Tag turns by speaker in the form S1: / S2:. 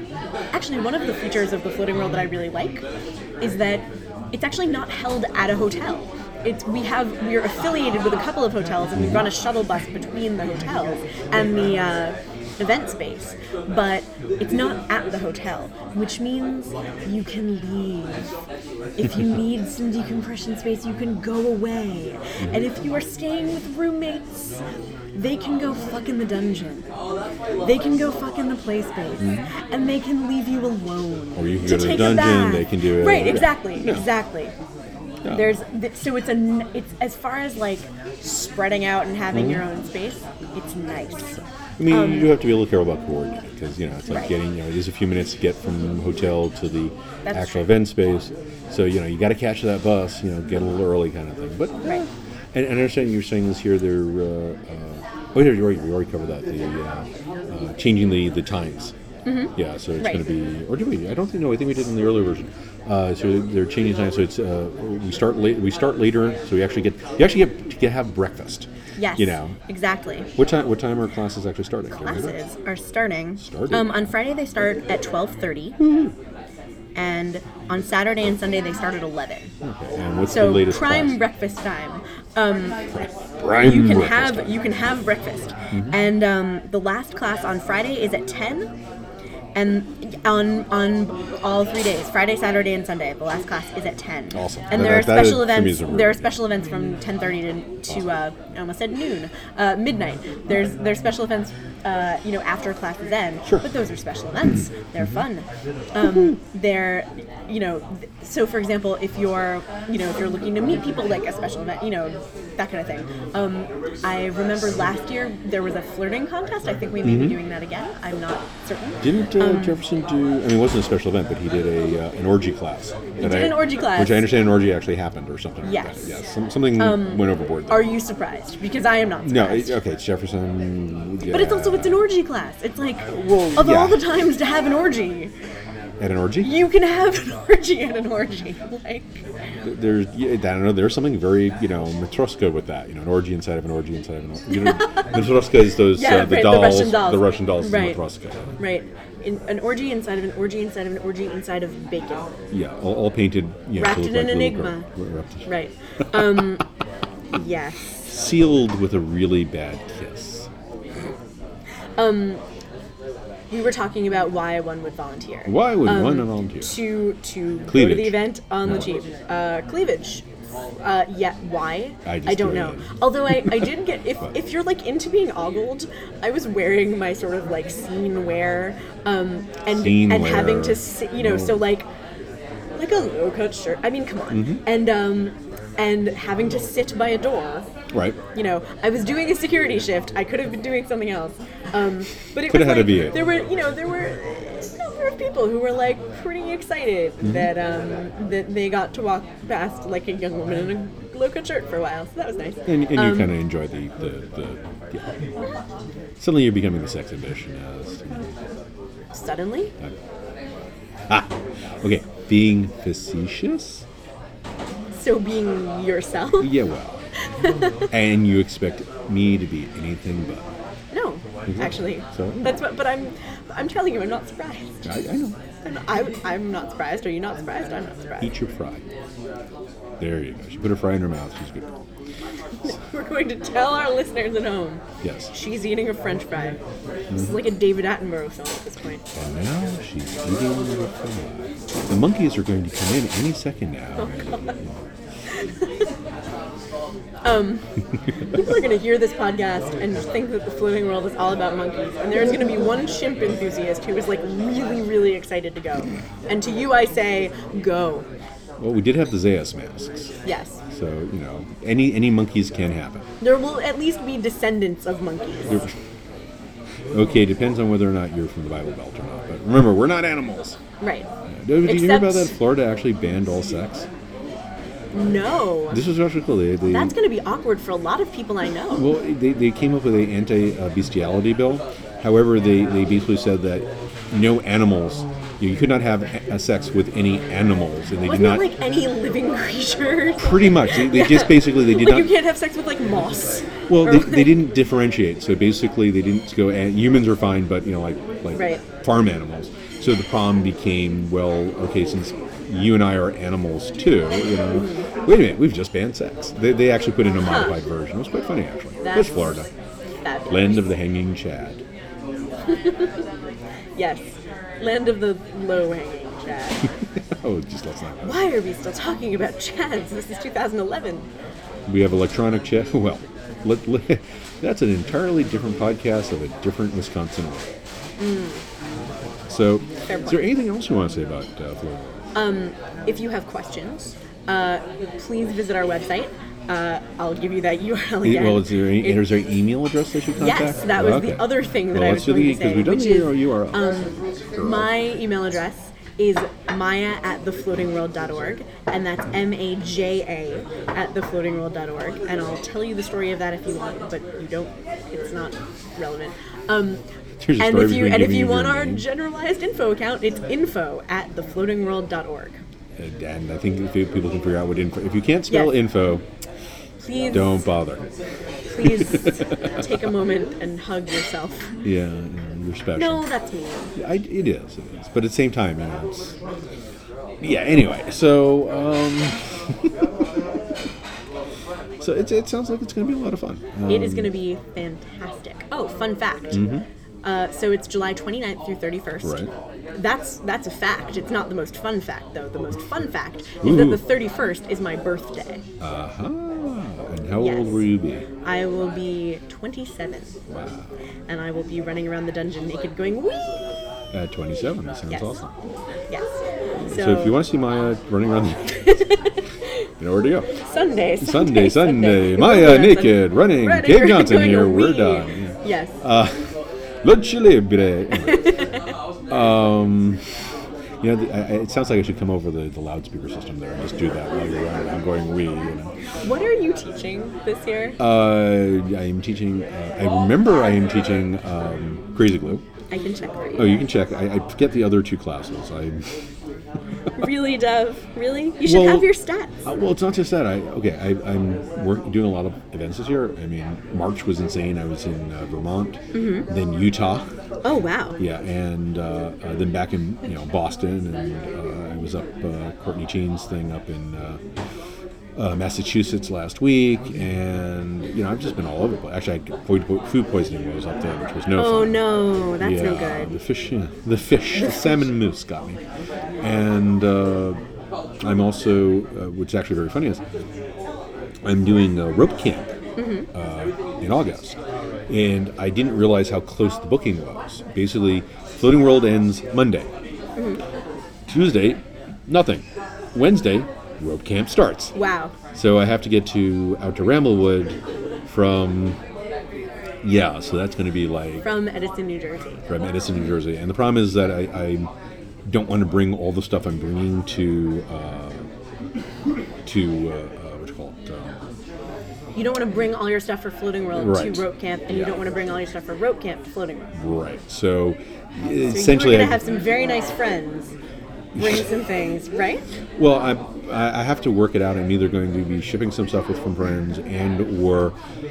S1: Actually, one of the features of the floating world that I really like is that it's actually not held at a hotel. It's, we have we're affiliated with a couple of hotels and we run a shuttle bus between the hotels and the uh, event space, but it's not at the hotel, which means you can leave. If you need some decompression space, you can go away. And if you are staying with roommates, they can go fuck in the dungeon. They can go fuck in the play space, and they can leave you alone.
S2: Mm-hmm. Or you can go to the
S1: take a
S2: dungeon,
S1: bath.
S2: they can do it,
S1: Right,
S2: yeah.
S1: exactly,
S2: No.
S1: exactly.
S2: Yeah.
S1: There's th- so it's a n- it's as far as like spreading out and having
S2: Mm-hmm.
S1: your own space. It's nice.
S2: I mean, you do have to be a little careful about coordinating because you know it's like
S1: Um, Right.
S2: getting you know it is a few minutes to get from hotel to the
S1: That's
S2: actual
S1: true.
S2: event space. So you know you got to catch that bus. You know, get a little early kind of thing. But
S1: Right.
S2: and, and I understand you were saying this here. There. Uh, uh, oh, yeah, you already, you already covered that. The uh, uh, changing the the times. Yeah, so it's
S1: Mm-hmm. Right.
S2: going to be, or do we? I don't think no. I think we did in the earlier version. Uh, so they're changing time. So it's uh, we start late. We start later. So we actually get you actually get to get, have breakfast.
S1: Yes.
S2: You know.
S1: Exactly.
S2: What time? What time are classes actually starting? Do you remember?
S1: Classes are starting.
S2: Starting.
S1: Um, on Friday they start at twelve thirty, and on Saturday and Sunday they start at eleven.
S2: And what's Hmm. the
S1: So
S2: latest
S1: prime
S2: class?
S1: breakfast time. Um,
S2: prime
S1: you can
S2: breakfast
S1: have
S2: time. Mm-hmm.
S1: you can have breakfast, and um, the last class on Friday is at ten. And on on all three days, Friday, Saturday, and Sunday, the last class is at ten.
S2: Awesome.
S1: And
S2: That-
S1: there are
S2: that is-
S1: special
S2: to me
S1: events.
S2: is a really
S1: There are
S2: good
S1: special events from ten thirty to, to uh, I almost said noon, uh, midnight. There's there's special events, uh, you know, after classes end.
S2: Sure.
S1: But those are special events. They're fun. Um, they're, you know, th- so for example, if you're, you know, if you're looking to meet people like a special event, you know, that kind of thing. Um, I
S2: Mm-hmm.
S1: remember last year there was a flirting contest. I think we may be doing that again. I'm not certain.
S2: Didn't uh,
S1: um,
S2: did Jefferson do? I mean, it wasn't a special event, but he did a uh, an orgy class. He
S1: did an orgy class.
S2: which I understand an orgy actually happened or something. like
S1: Yes. Um,
S2: that. yes, some, something went overboard. There.
S1: Are you surprised? Because I am not
S2: no,
S1: surprised.
S2: it- uh, okay, it's Jefferson.
S1: But it's also it's an
S2: yeah.
S1: orgy class. It's like
S2: Well,
S1: of
S2: yeah.
S1: all the times to have an orgy,
S2: at an orgy.
S1: you can have an orgy at an orgy. Like
S2: there's yeah, I don't know there's something very you know matroska with that you know an orgy inside of an orgy inside of an orgy. You know, matroska is those
S1: Yeah,
S2: uh, the
S1: right, the
S2: dolls
S1: Russian dolls.
S2: the Russian dolls is
S1: Right.
S2: matroska
S1: right, in, an orgy inside of an orgy inside of an orgy inside of bacon.
S2: yeah all, all painted you know,
S1: Wrapped
S2: to
S1: in
S2: look
S1: an
S2: like little
S1: enigma.
S2: girl- wrapped-
S1: Right. Um. yes.
S2: sealed with a really bad kiss
S1: We were talking about why one would volunteer.
S2: why would
S1: Um,
S2: one volunteer
S1: to to go to
S2: Cleavage.
S1: the event on
S2: No.
S1: the cheap. Uh, cleavage. Uh, yeah, why?
S2: I just
S1: don't
S2: threw it
S1: know.
S2: in.
S1: Although I, I did get if if you're like into being ogled, I was wearing my sort of like scene wear, um, and
S2: Scene
S1: and
S2: wear.
S1: having to sit, you know, so like like a low cut shirt. I mean, come on,
S2: Mm-hmm.
S1: and um, and having to sit by a door.
S2: right
S1: You know, I was doing a security shift. I could have been doing something else, um, but it
S2: Could
S1: was
S2: have had a
S1: like,
S2: VA.
S1: there were you know there were a number of people who were like pretty excited
S2: Mm-hmm.
S1: that um, that they got to walk past like a young woman in a low cut shirt for a while. So that was nice.
S2: and, and you
S1: um,
S2: kind of enjoy the the, the yeah. suddenly you're becoming the sex ambitionist
S1: Suddenly,
S2: ah okay being facetious
S1: so being yourself,
S2: yeah well and you expect me to be anything but
S1: no, actually,
S2: Mm-hmm. So?
S1: that's what. But I'm I'm telling you, I'm not surprised.
S2: I, I know.
S1: I'm, I, I'm not surprised. Are you not surprised? I'm not surprised.
S2: Eat your fry. There you go. She put her fry in her mouth. She's good.
S1: We're going to tell our listeners at home.
S2: Yes.
S1: She's eating a French fry. This is like a David Attenborough film at this point.
S2: And now she's eating her fry. The monkeys are going to come in any second now.
S1: People are going to hear this podcast and think that the floating world is all about monkeys. And there's going to be one chimp enthusiast who is like really, really excited to go. And to you, I say, go.
S2: Well, we did have the Zayas masks.
S1: Yes.
S2: So, you know, any any monkeys can happen.
S1: There will at least be descendants of monkeys.
S2: They're- Okay, depends on whether or not you're from the Bible Belt or not. But remember, we're not animals.
S1: Right.
S2: Did you hear about that?
S1: Except-
S2: Florida actually banned all sex.
S1: No.
S2: This was actually cool. They, they,
S1: That's going to be awkward for a lot of people I know.
S2: Well, they, they came up with a anti-bestiality bill. However, they, they basically said that no animals, you could not have a a sex with any animals, and they did
S1: Wasn't
S2: not.
S1: it like any living creature?
S2: pretty much, they, they just basically they did
S1: Like you
S2: not.
S1: can't have sex with like moss.
S2: Well,
S1: or
S2: they,
S1: like-
S2: they didn't differentiate. So basically, they didn't go. And humans are fine, but you know, like like
S1: Right.
S2: farm animals. So the problem became, well, okay, since you and I are animals too, you know.
S1: Mm-hmm.
S2: Wait a minute, we've just banned sex. They, they actually put in a modified version. It was quite funny actually. It was
S1: That's
S2: Florida,
S1: fabulous.
S2: land of the hanging Chad.
S1: Yes. Land of the low hanging Chad.
S2: Oh, just let's not.
S1: Why are we still talking about Chads? This is 2011.
S2: We have electronic chat. Well, let, let- that's an entirely different podcast of a different Wisconsin way. So, is
S1: Hmm. point.
S2: there anything else you want to say about uh, Florida?
S1: If you have questions, uh, please visit our website. Uh, I'll give you that URL again.
S2: well, e-, is there, any,
S1: It-
S2: is there an email address they should contact?
S1: Yes, that was the
S2: Okay.
S1: other thing that
S2: well,
S1: I
S2: let's
S1: was
S2: do
S1: going
S2: the
S1: to
S2: because
S1: say.
S2: we don't
S1: which
S2: need
S1: is, um,
S2: our URL.
S1: My email address is maya at thefloatingworld.org, and that's M A J A at thefloatingworld.org. And I'll tell you the story of that if you want, but you don't, it's not relevant. Um,
S2: There's a
S1: and
S2: story
S1: if you
S2: between
S1: and if
S2: giving
S1: you
S2: your
S1: want our
S2: name.
S1: generalized info account, it's info at thefloatingworld.org.
S2: and, and I think if you- people can figure out what info. If you can't spell
S1: Yes.
S2: info,
S1: Please,
S2: don't bother.
S1: please take a moment and hug yourself.
S2: Yeah, and you're special.
S1: No, that's me.
S2: I, it is, it is. But at the same time, you know, it's, yeah. Anyway, so um, so it, it sounds like it's going to be a lot of fun. Uh,
S1: It is going to be fantastic. Oh, fun fact.
S2: Mm-hmm.
S1: Uh, so it's July 29th through 31st.
S2: Right.
S1: That's that's a fact. It's not the most fun fact though. The most fun fact is that
S2: Ooh.
S1: the 31st is my birthday.
S2: aha! Uh-huh. And how
S1: Yes.
S2: old will you be?
S1: I will be 27
S2: Wow,
S1: and I will be running around the dungeon naked going wee.
S2: at 27. That sounds
S1: Yes.
S2: awesome.
S1: Yes.
S2: So, if you want to see Maya running around, the, you know where to go.
S1: Sunday,
S2: Sunday,
S1: Sunday,
S2: Sunday,
S1: It
S2: Maya
S1: wasn't on
S2: naked,
S1: Sunday.
S2: running, Gabe
S1: around
S2: Johnson Uh,
S1: going
S2: here, we're
S1: wee.
S2: done.
S1: Yes.
S2: Lucha libre. Um, you know, the, I, I- it sounds like I should come over the, the loudspeaker system there and just do that while you're on. I'm going we. You know.
S1: What are you teaching this year?
S2: Uh, I am teaching. Uh, I remember I am teaching um, Crazy Glue.
S1: I can check for you.
S2: Oh, you can check. I, I forget the other two classes. I
S1: Really, Dove? Really? You should
S2: Well-
S1: have your stats.
S2: uh, well, it's not just that. I okay. I, I'm work, doing a lot of events this year. I mean, March was insane. I was in uh, Vermont, then Utah.
S1: Oh wow.
S2: Yeah, and uh, uh, then back in you know Boston, and uh, I was up uh, Courtney Cheen's thing up in uh, uh, Massachusetts last week, and you know I've just been all over the place. Actually, I had food po- food poisoning while I was up there, which was no fun.
S1: Oh no, that's
S2: yeah,
S1: no good.
S2: The fish, yeah, the fish, the salmon and moose got me, and uh, I'm also, uh, which is actually very funny, is I'm doing a rope camp
S1: Mm-hmm.
S2: uh, in August, and I didn't realize how close the booking was. Basically, Floating World ends Monday.
S1: Mm-hmm.
S2: Tuesday, nothing. Wednesday, rope camp starts.
S1: Wow.
S2: So I have to get to out to Ramblewood from. Yeah, so that's going to be like
S1: From Edison, New Jersey.
S2: from Edison, New Jersey. And the problem is that I, I don't want to bring all the stuff I'm bringing to uh, to uh, uh, what you call it. Uh,
S1: You don't want to bring all your stuff for Floating World
S2: Right.
S1: to Rope Camp, and you
S2: Yeah.
S1: don't want to bring all your stuff for Rope Camp to Floating World.
S2: right. So,
S1: So
S2: essentially,
S1: you're
S2: I,
S1: gonna have some very nice friends. Bring some things, right?
S2: well, I I I have to work it out. I'm either going to be shipping some stuff with from friends and or